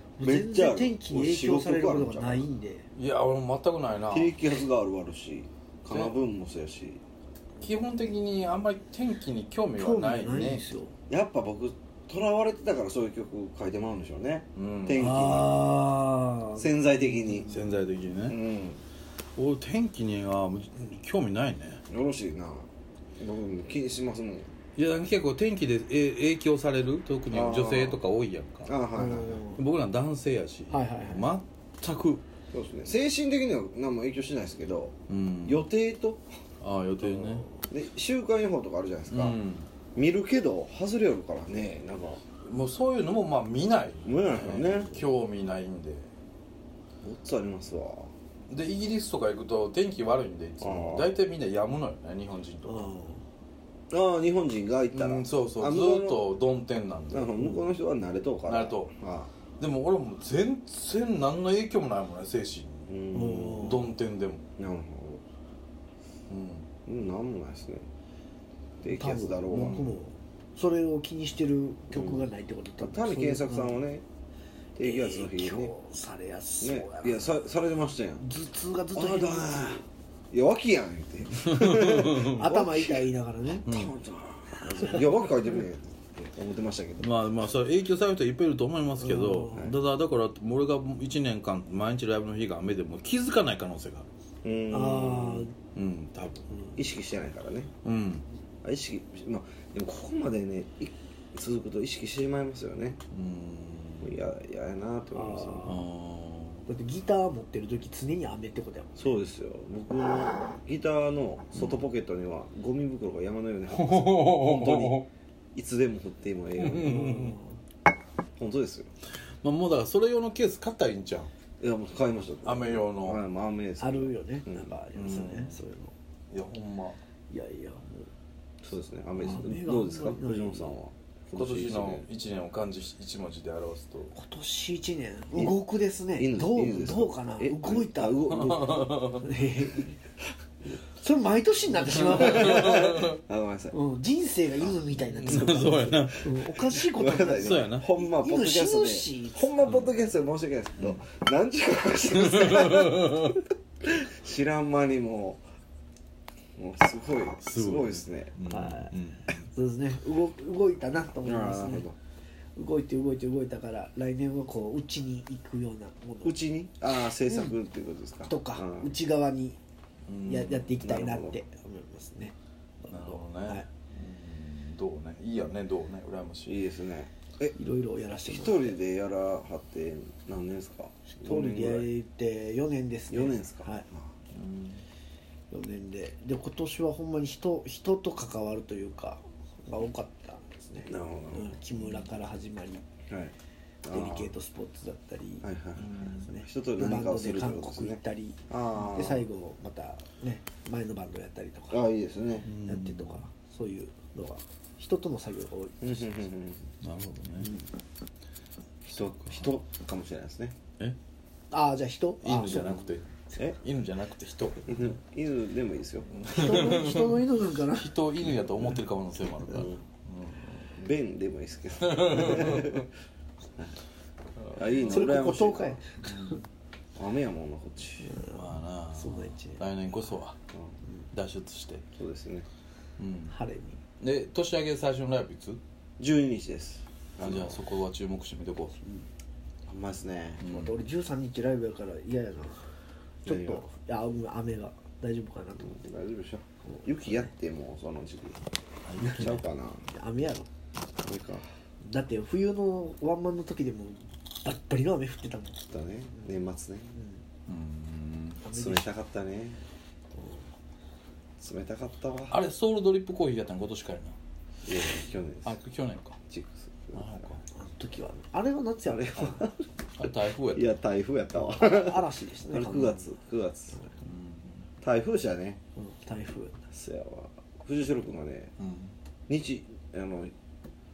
めっ全ちゃあ然る天気に影響されることがないんでいや俺全くないな低気圧があるあるしカナブーンもそうやし基本的にあんまり天気に興味興は味なないいんでねすよやっぱ僕とらわれてたからそういう曲書いてもらうんでしょうねうん天気にああ潜在的に潜在的にうね、ん俺天気には興味ないねよろしいな僕も気にしますもんいや結構天気でえ影響される特に女性とか多いやんあかはいはいはい僕ら男性やし、はいはい全く、そうですね精神的には何も影響しないですけどうん、予定とああ予定ねで週間予報とかあるじゃないですうか、ん見るけど外れよるからねなんかもうそういうのもまあ見ない無理なんですよね興味ないんでごっつありますわでイギリスとか行くと天気悪いんでいつもあー大体みんなやむのよね日本人とかああ日本人が行ったら、うんそうそあうず向こーっと曇天なんのであの向こうの人は慣れとうから慣れとあでも俺もう全然何の影響もないもんね精神あうんおーに曇天でもなるほうんどうんなんもないですね低気多圧分だろう僕もそれを気にしてる曲がないってことが谷健作さんはね低気圧の影日ね響されやすそうねやいやなさされてましたやん頭痛がずっあと減だるねいや脇やん言って頭痛い言いながらねいや脇書いてるねって思ってましたけどまあまあそれ影響される人いっぱいいると思いますけどうんただだから俺が1年間毎日ライブの日が雨でも気づかない可能性があるうんああうん多分意識してないからねうん意識まあでもここまでねい続くと意識してしまいますよねうんいやいややなと思いますよああーだってギター持ってる時常に雨ってことやもんそうですよ僕のギターの外ポケットにはゴミ袋が山のように入ってます本当にいつでも振ってもええように本当ですよまあ、もうだからそれ用のケース買ったらいいんじゃんいやもう買いました雨用の、はいもう雨ですあるよねうんなんかありますよねうんそういうのいやほんまいやいやもそうですね雨です雨がどうですかあんまり藤ない本さんは今年の一1年を漢字1文字で表すとう今年一年動くですいいねのどいいのうですどうかなえ動いたあ動動い それ毎年になってしまうからね たあごめんなさいうん、人生が犬みたいになって るそうやな、うん、おかしいこごめとんにななるさいねそうやなほんまポッドキャ犬ス死ぬトしでほんまポッドキャストで申し訳ないですけど、何時間かしてますか知らん間にもうもうすごいすごいですねはいうんそうですね動動いたなと思いああますなるねほど動いて動いて動いたから来年はこう内に行くようなもうのちにああ制作っていうことですか、とかうん内側にや,、うんやっていきたいなって思いますねなるほどね、はい、うんどうねいいよねどうね羨ましいいいですねえいろいろやらせて一もらって人でやらはって何年ですか一人でやりて4年ですね4年ですか、はういん4年でで今年はほんまに人人と関わるというかが多かったんですねなるほどうん、木村から始まりはいデリケートスポーツだったり、はいはいはいですね人と何かをするでといバうこンとコですクね行ったりああで最後またね前のバンドやったりとかああいいですねやってとかそういうのが人との作業が多いうんうんうんうんなるほどね人人かもしれないですねえああじゃあ人あ犬じゃなくてえ犬じゃなくて人犬犬でもいいですよそう人の人の犬なんか な人を犬やと思ってる可能性もあるから、便でもいいですけど あいいなそれこ羨こましい東海雨やもんなこっち、まあなそうだ一年来年こそはうん脱出して、そうですねうん、晴れにで年明け最初のライブいつ12日ですあじゃあそこは注目してみてこあんまですね、う、うんまた俺13日ライブやから嫌やなちょっ何がといやうん雨が大丈夫かなと思って大丈夫でしょ雪やってもうその時期ちゃうかなこ雨やろれかだって冬のワンマンの時でもバッバリの雨降ってたもん、うだね年末ねん、うん雨で冷たかったね冷たかったわあれソウルドリップコーヒーやったの今年からやいや去年ですなあ去年かチックスあなんかあの時はあれは夏 やろあれ台風やったいや台風やったわ嵐ですあねれ9月9月台風じゃねうん台風そやわ藤代君がねうん日あの